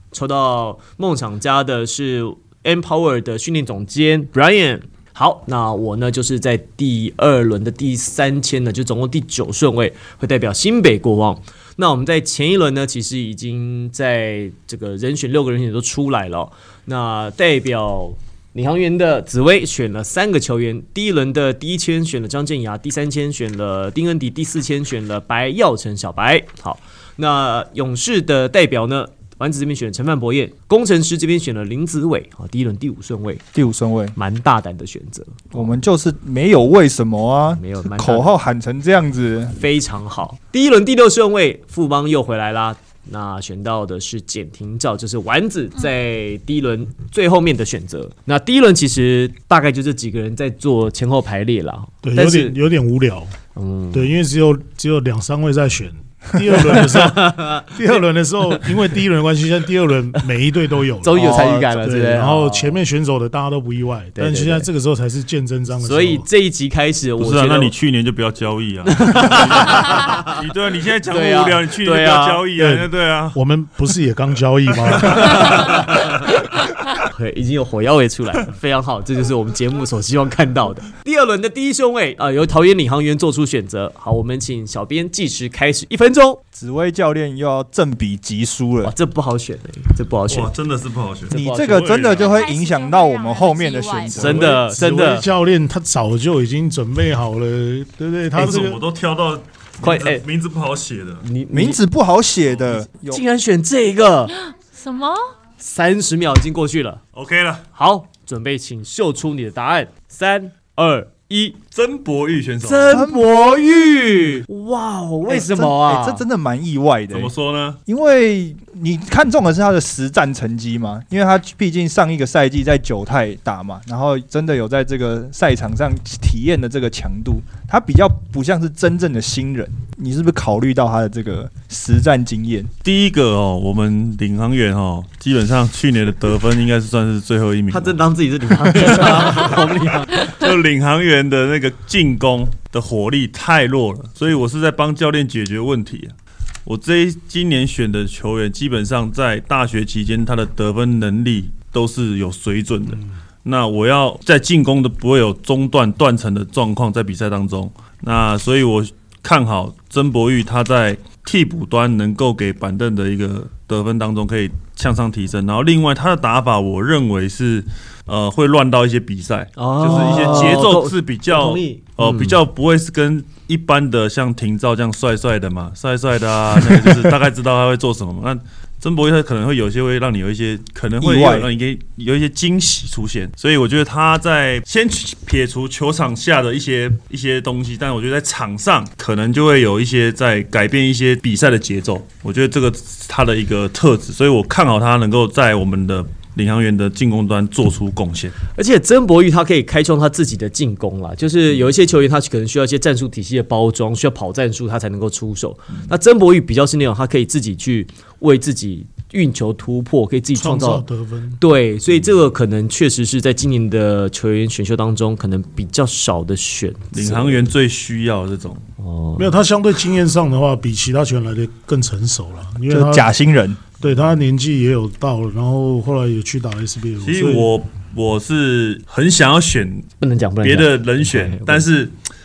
抽到梦想家的是 Empower 的训练总监 Brian。好，那我呢就是在第二轮的第三签呢，就总共第九顺位，会代表新北国王。那我们在前一轮呢，其实已经在这个人选六个人选都出来了哦、那代表领航员的紫薇选了三个球员，第一轮的第一签选了张健雅，第三签选了丁恩迪，第四签选了白耀成小白。好，那勇士的代表呢，丸子这边选了陈范博彦，工程师这边选了林子伟。好，第一轮第五顺位，第五顺位，蛮大胆的选择，我们就是没有为什么啊，没有蛮大胆口号喊成这样子，非常好。第一轮第六顺位，富邦又回来啦。那选到的是简廷照，就是丸子在第一轮最后面的选择。那第一轮其实大概就这几个人在做前后排列啦，对，但有是点有点无聊。嗯，对，因为只有只有两三位在选。第二轮 的时候，第二轮的时候，因为第一轮的关系，现在第二轮每一队都有 了。终于有参与感了，是不对，是？然后前面选手的大家都不意外，对但是现在对这个时候才是见真章的时候。所以这一集开始，我不是觉啊，得那你去年就不要交 易啊！你对啊，你现在讲我对啊无聊，你去年就不对啊要交易啊！对对啊，我们不是也刚交易吗？对已经有火药味出来了，非常好，这就是我们节目所希望看到的。第二轮的第一顺位啊、呃由桃园领航员做出选择。好，我们请小编计时开始一分钟。紫薇教练又要正比急输哇，了。这不好选的、这不好选哇，。真的是不好选。哦这你不好这选个真的就会影响到我们后面的选 择，真的真的 紫薇教练他早就已经准备好了，对不哎对？他但这是个我都挑到快快哎名字不好写的，你名字不好写的，你有竟然选这个，什么？三十秒已经过去了。 OK 了。好，准备，请秀出你的答案。三二一，曾博玉选手曾博玉。哇哦，为什么啊？哎这真的蛮意外的怎，么说呢？因为你看中的是他的实战成绩嘛，因为他毕竟上一个赛季在九泰打嘛，然后真的有在这个赛场上体验的这个强度，他比较不像是真正的新人。你是不是考虑到他的这个实战经验？第一个哦，我们领航员哦，基本上去年的得分应该是算是最后一名了。他真当自己是领 航员吗，我们领航就领航员的那个进攻的火力太弱了，所以我是在帮教练解决问题、啊。我这一今年选的球员，基本上在大学期间他的得分能力都是有水准的。那我要在进攻的不会有中断断层的状况在比赛当中。那所以我看好曾博玉他在替补端能够给板凳的一个得分当中可以向上提升。然后另外他的打法，我认为是呃会乱到一些比赛。就是一些节哦奏是比我较同意呃嗯比较不会是跟一般的像廷照这样帅帅的 嘛，帅帅的啊，那个就是大概知道他会做什么嘛。那曾博一他可能会有些会让你有一些可能会意外让你给有一些惊喜出现，所以我觉得他在先撇除球场下的一些一些东西，但我觉得在场上可能就会有一些在改变一些比赛的节奏，我觉得这个是他的一个特质，所以我看好他能够在我们的领航员的进攻端做出贡献。而且曾博玉他可以开创他自己的进攻啦，就是有一些球员他可能需要一些战术体系的包装，需要跑战术他才能够出手。那曾博玉比较是那种他可以自己去为自己运球突破，可以自己创创造造。得分，对，所以这个可能确实是在今年的球员选秀当中，可能比较少的选择领航员最需要这种，哦没。有他相对经验上的话，比其他球员来的更成熟了，因为就他是假新人，对他年纪也有到了，然后后来也去打 SBL。其实所以我我是很想要选不能讲，不能别讲。的人哎选我，但是